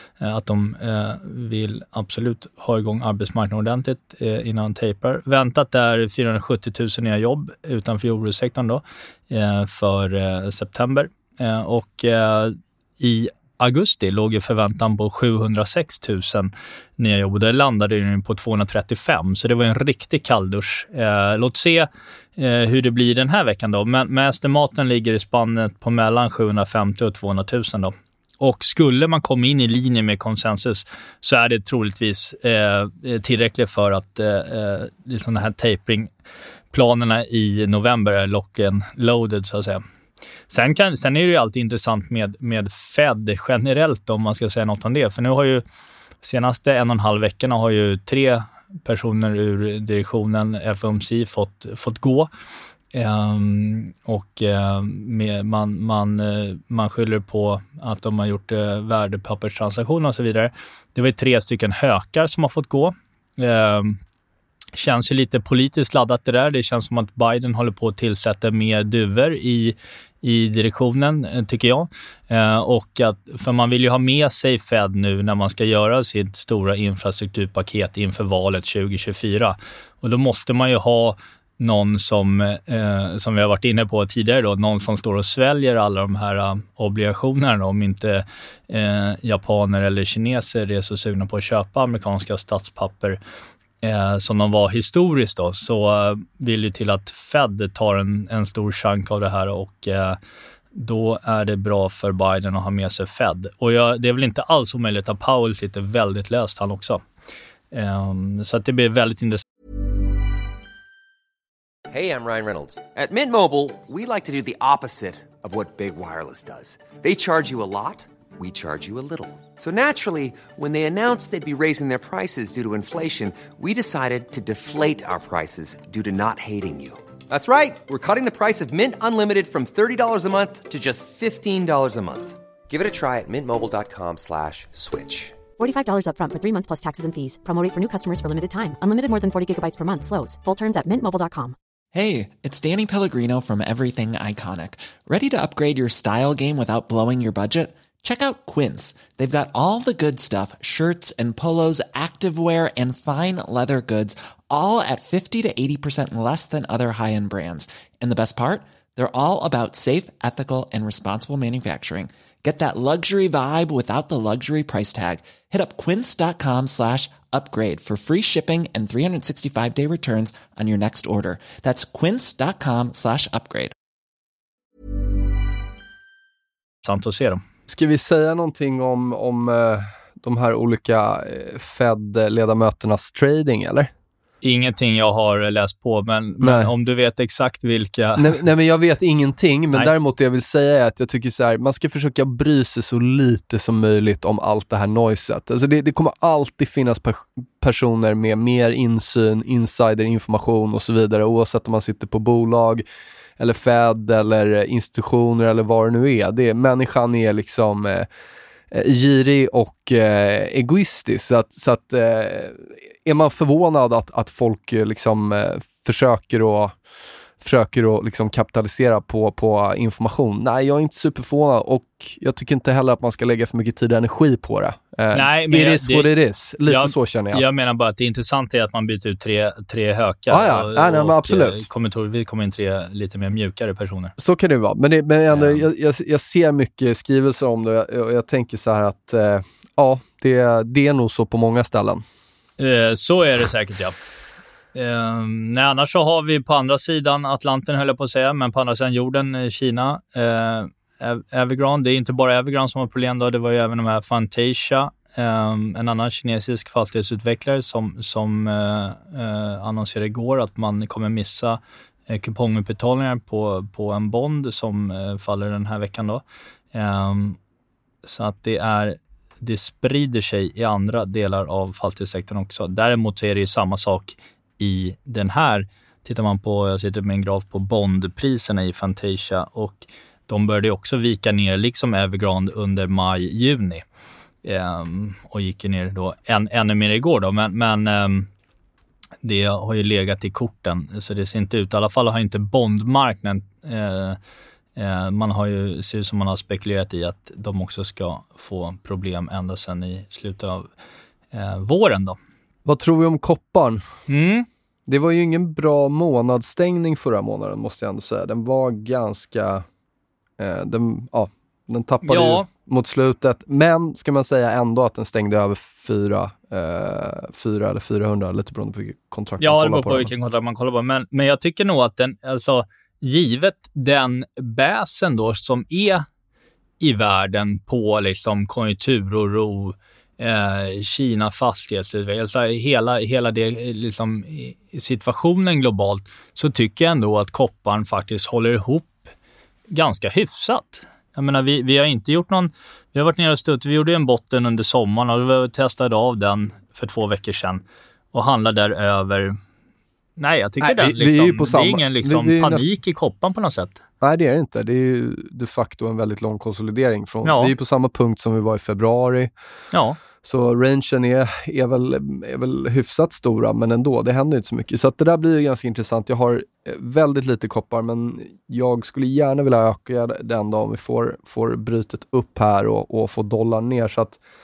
eh att de eh, vill absolut ha igång arbetsmarknaden ordentligt eh, innan taper. Väntat är 470 000 nya jobb utanför jordbrukssektorn då, eh, för eh, september. Eh, och i augusti låg ju förväntan på 706 000 nya jobb och det landade ju på 235, så det var en riktig kalldusch. Eh, låt se eh, hur det blir den här veckan då, men, men estimaten ligger i spannet på mellan 750 och 200 000 då. Och skulle man komma in i linje med konsensus så är det troligtvis eh, tillräckligt för att eh, eh liksom den här tapering-planerna i november är locken loaded så att säga. Sen, kan, sen är det ju alltid intressant med, med Fed generellt om man ska säga något om det. För nu har ju senaste en och en halv veckorna har ju tre personer ur direktionen FOMC fått, fått gå. Um, och uh, med, man, man, uh, man skyller på att de har gjort uh, värdepapperstransaktioner och så vidare. Det var ju tre stycken hökar som har fått gå. Um, känns ju lite politiskt laddat det där. Det känns som att Biden håller på att tillsätta mer duvor i, i direktionen, eh, tycker jag. Eh, och att, för man vill ju ha med sig Fed nu när man ska göra sitt stora infrastrukturpaket inför valet 2024. Och då måste man ju ha någon som, eh, som vi har varit inne på tidigare, då, någon som står och sväljer alla de här uh, obligationerna om inte eh, japaner eller kineser är så sugna på att köpa amerikanska statspapper eh, som de var historiskt då, så eh, vill det till att Fed tar en, en stor chunk av det här och eh, då är det bra för Biden att ha med sig Fed. Och jag, det är väl inte alls omöjligt att Powell sitter väldigt löst han också. Um, så att det blir väldigt intressant. Hej, jag Ryan Reynolds. På Mint Mobile, we like to do the opposite of what Big Wireless does. They charge you a lot. We charge you a little. So naturally, when they announced they'd be raising their prices due to inflation, we decided to deflate our prices due to not hating you. That's right. We're cutting the price of Mint Unlimited from $30 a month to just $15 a month. Give it a try at mintmobile.com slash switch. $45 upfront for three months plus taxes and fees. Promote for new customers for limited time. Unlimited more than 40 gigabytes per month. Slows. Full terms at mintmobile.com. Hey, it's Danny Pellegrino from Everything Iconic. Ready to upgrade your style game without blowing your budget? Check out Quince. They've got all the good stuff shirts and polos, activewear, and fine leather goods, all at 50 to 80% less than other high end brands. And the best part? They're all about safe, ethical, and responsible manufacturing. Get that luxury vibe without the luxury price tag. Hit up quince.com slash upgrade for free shipping and 365 day returns on your next order. That's quince.com slash upgrade. Sant att se dem. Ska vi säga någonting om, om uh, de här olika uh, Fed-ledamöternas trading, eller? Ingenting jag har läst på, men, men om du vet exakt vilka... Nej, nej, men jag vet ingenting, men nej. däremot det jag vill säga är att jag tycker så här, man ska försöka bry sig så lite som möjligt om allt det här noiset. Alltså det, det kommer alltid finnas per personer med mer insyn, insiderinformation och så vidare, oavsett om man sitter på bolag, eller Fed eller institutioner eller vad det nu är. Det, människan är liksom eh, eh, girig och eh, egoistisk. Så att, så att eh, är man förvånad att, att folk eh, liksom eh, försöker att försöker att liksom kapitalisera på, på information. Nej, jag är inte superförvånad och jag tycker inte heller att man ska lägga för mycket tid och energi på det. Eh, Nej, men it jag- is det- what it is. Lite jag, så känner jag. Jag menar bara att det intressanta är att man byter ut tre, tre hökar. Ja, ja. och, Ja, nej, och, absolut. eh, kommer troligtvis komma in tre lite mer mjukare personer. Så kan det vara. Men, det, men ändå, Ja. jag, jag, jag ser mycket skrivelser om det och jag, jag tänker så här att eh, ja, det, det är nog så på många ställen. Eh, så är det säkert, ja. Eh, nej, annars så har vi på andra sidan Atlanten, höll jag på att säga, men på andra sidan jorden, eh, Kina. Eh, Evergrande, det är inte bara Evergrande som har problem då, det var ju även de här Fantasia, eh, en annan kinesisk fastighetsutvecklare som, som eh, eh, annonserade igår att man kommer missa eh, kupongutbetalningar på, på en bond som eh, faller den här veckan då. Eh, så att det är det sprider sig i andra delar av fastighetssektorn också. Däremot så är det ju samma sak i den här. Tittar man på, jag sitter typ med en graf på bondpriserna i Fantasia och de började ju också vika ner, liksom Evergrande, under maj, juni. Ehm, och gick ju ner då än, ännu mer igår då, men, men ehm, det har ju legat i korten, så det ser inte ut. I alla fall har inte bondmarknaden Eh, eh man har ju, ser ut som man har spekulerat i att de också ska få problem ända sedan i slutet av eh, våren. Då. Vad tror vi om kopparn? Mm. Det var ju ingen bra månadsstängning förra månaden måste jag ändå säga. Den var ganska, eh, den, ja, den tappade Ja. ju mot slutet. Men ska man säga ändå att den stängde över 4, eh, 4 eller 400, lite beroende på vilket kontrakt Ja, man det kollar beror på vilken kontrakt man kollar på. Men, men jag tycker nog att den, alltså givet den bäsen då som är i världen på liksom konjunkturoro, eh, Kina fastighetsutveckling, alltså hela, hela det, eh, liksom, situationen globalt, så tycker jag ändå att kopparn faktiskt håller ihop ganska hyfsat. Jag menar, vi, vi har inte gjort någon... Vi har varit nere och studsat. Vi gjorde en botten under sommaren och vi testade av den för två veckor sedan och handlade där över... Nej, jag tycker Nej, den vi- vi är liksom, ju på det samma- är ingen liksom vi- vi är panik i koppan på något sätt. Nej, det är det inte. Det är ju de facto en väldigt lång konsolidering. Från, Ja. Vi är på samma punkt som vi var i februari. Ja, Så rangen är, är, väl, är väl hyfsat stora, men ändå, det händer inte så mycket. Så att det där blir ju ganska intressant. Jag har eh, väldigt lite koppar, men jag skulle gärna vilja öka den då om vi får, får brytet upp här och, och få dollarn ner. Så att